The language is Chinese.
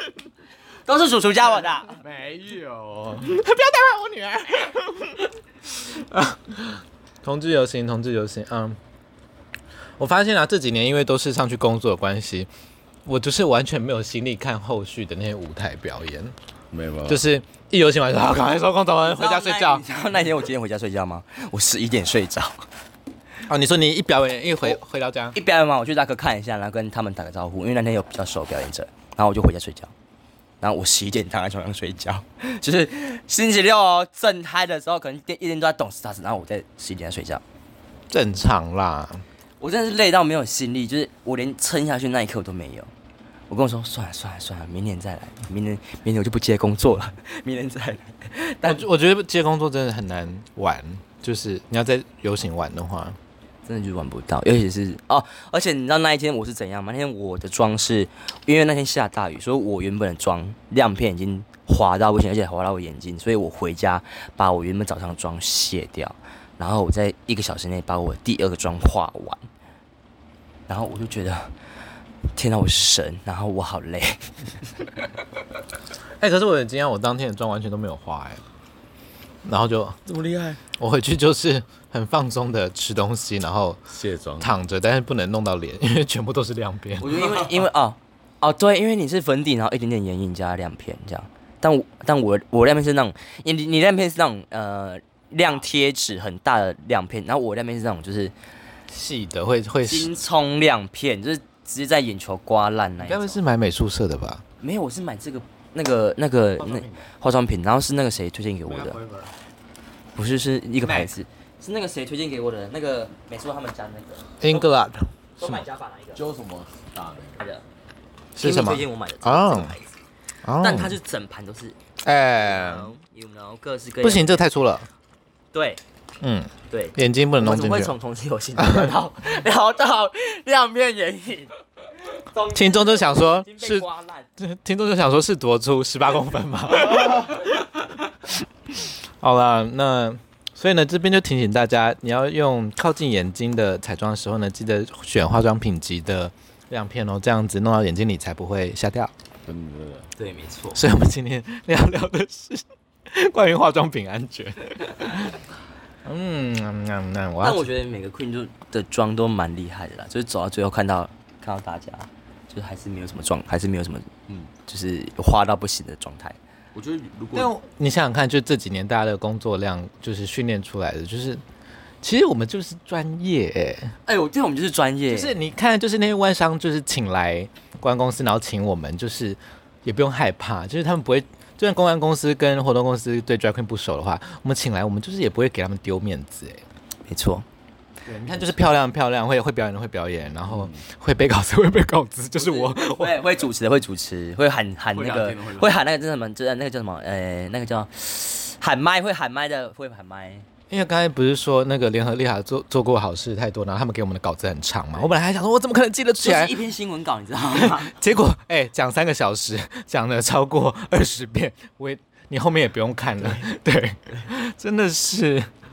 都是叔叔教我的。没 有， 同志游行，同志游行，嗯，我发现啊，这几年因为都是上去工作的关系，我就是完全没有心力看后续的那些舞台表演，没有，就是是一游行完就好，赶快收工，走人 回家睡觉你。知道那天我几点回家睡觉吗？我十一点睡着。哦，你说你一表演一回回到家，一表演完我去大哥看一下，然后跟他们打个招呼，因为那天有比较熟的表演者，然后我就回家睡觉。然后我十一点躺在床上睡觉， 就是星期六哦，正嗨的时候，可能一天都在懂事大事，然后我在十一点睡觉。正常啦。我真的是累到没有心力，就是我连撑下去那一刻我都没有。我跟我说算了算了算了，明年再来，明年明年我就不接工作了， 明年再来。但我我觉得接工作真的很难玩，就是你要在游行玩的话，真的就是玩不到，尤其是哦，而且你知道那一天我是怎样吗？那天我的妆是，因为那天下大雨，所以我原本的妆亮片已经滑到不行，而且滑到我眼睛，所以我回家把我原本早上的妆卸掉，然后我在一个小时内把我第二个妆画完，然后我就觉得，天哪，我是神，然后我好累，哎、可是我的经验，我当天的妆完全都没有化哎、然后就这么厉害，我回去就是很放松的吃东西，然后卸妆躺着，但是不能弄到脸，因为全部都是亮边。我觉得因为因为哦哦对，因为你是粉底，然后一点点眼影加亮片这样。但我但我我亮片是那种，你你你亮片是那种呃亮贴纸很大的亮片，然后我亮片是那种就是细的会会，金葱亮片，就是直接在眼球刮烂那一该不会种。是买美术社的吧？没有，我是买这个那个那个那嗯化妆品，然后是那个谁推荐给我的，不是是一个牌子，是那个谁推荐给我的，那个美术他们家那个， England 都买加法哪一个？揪什么打的？他的是什么推？荐我买的哦这个牌子，哦但它是整盘都是哎、有没有各式各样？不，行，这太粗了。对嗯，对，眼睛不能我弄怎进么会去。从同志游戏聊到 聊到亮面眼影？中听众就想说已经被是，刮烂，听众就想说是多 粗，十八公分吗？好啦，那所以呢，这边就提醒大家，你要用靠近眼睛的彩妆的时候呢，记得选化妆品级的亮片哦，这样子弄到眼睛里才不会瞎掉。 真的真的，对，没错。所以我们今天要聊的是关于化妆品安全。 嗯，那、那我但要我觉得每个 queen 就的妆都蛮厉害的啦，就是走到最后看到看到大家，就是还是没有什么状，还是没有什么，嗯，就是花到不行的状态。我觉得如果但你想想看，就这几年大家的工作量，就是训练出来的，就是其实我们就是专业、欸，哎、我觉得我们就是专业，就是你看，就是那些外商就是请来公关公司，然后请我们，就是也不用害怕，就是他们不会，就算公关公司跟活动公司对 drag queen 不熟的话，我们请来，我们就是也不会给他们丢面子、欸，没错，哎，你看就是漂亮漂亮，会会表演的会表演，然后会背稿子会背稿子，就是我 我会会主持的会主持，会喊喊那会聊个天的会聊天会喊那个叫什么，就是那个叫什么，呃，那个叫喊麦会喊麦的会喊麦， 因为刚才不是说那个联合利华做做过好事太多，然后他们给我们的稿子很长嘛，我本来还想说我怎么可能记得起就来是一，篇新闻稿，你知道 吗？结果哎讲三个小时， 讲了超过二十遍，我也你后面也不用看了，对，真的是。